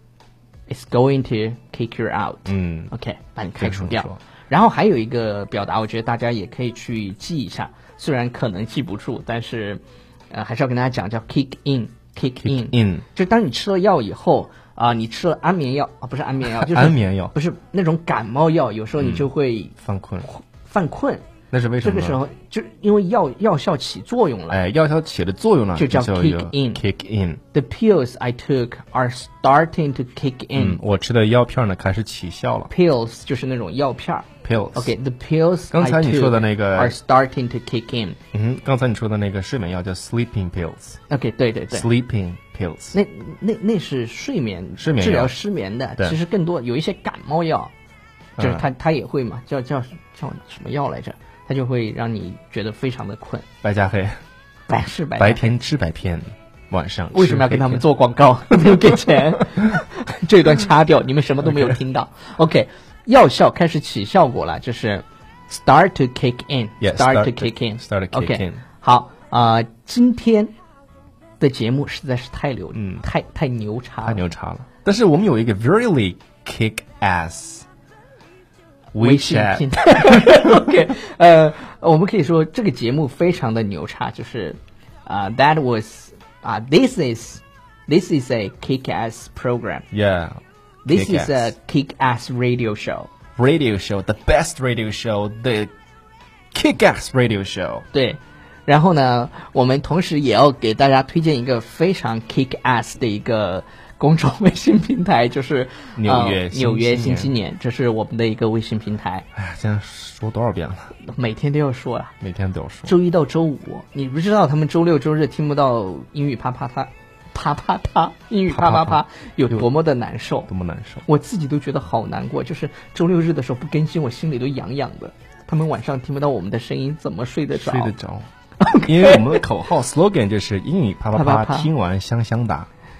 is going to kick you out. 嗯 OK，把你开除可以这么掉说。然后还有一个表达，我觉得大家也可以去记一下，虽然可能记不住，但是呃还是要跟大家讲，叫 kick in，kick in，, in 就当你吃了药以后啊、你吃了安眠药啊，不是安眠 药，就是安眠药不是那种感冒药，有时候你就会犯困，犯困，那是为什这么呢？个时候就因为药药效起作用了。哎，药效起的作用呢，就叫叫 kick 有 in kick in。 The pills I took are starting to kick in、嗯，我吃的药片呢开始起效了 pills 就是那种药片儿。 ，pills。 OK，the、pills 刚才 I 你 took 说的那个 are starting to kick in。嗯哼，刚才你说的那个睡眠药叫 sleeping pills，sleeping OK，对对对， pills。那那那是睡眠失眠药治疗失眠的，对嗯其实更多有一些感冒药，就是它它也会嘛，叫叫叫什么药来着？它就会让你觉得非常的困，白加黑，白是白白的天吃白片。晚上为什么要给他们做广告？ 没有给 钱，这一段掐掉，你们什么都没有听到。OK，药效开始起效果了，就是 start to kick Yeah, in，start to start to- kick in。 start to kick OK， in 好啊、呃今天的节目实在是太牛，嗯，太太牛叉了，太牛叉了。但是我们有一个 really kick ass 微信 WeChat， OK，呃，我们可以说这个节目非常的牛叉，就是啊、t h a t was 啊、t h i s is this is a kick-ass program。 yeah。 This is a Kick-ass. kick-ass radio show。 radio show, the best radio show, the kick ass radio show. 对，然后呢，我们同时也要给大家推荐一个非常 kick-ass 的一个公众微信平台，就是纽约呃新纽约青年新青年，这是我们的一个微信平台，哎呀，这样说多少遍了？每天都要说啊。每天都要说。周一到周五，你不知道他们周六周日听不到英语啪啪啪，啪啪啪，英语啪啪啪啪啪有多么的难受，多么难受！我自己都觉得好难过。就是周六日的时候不更新，我心里都痒痒的。他们晚上听不到我们的声音，怎么睡得着？睡得着，因为我们的口 号 slogan 就是英语啪啪啪啪，啪啪听完香香哒，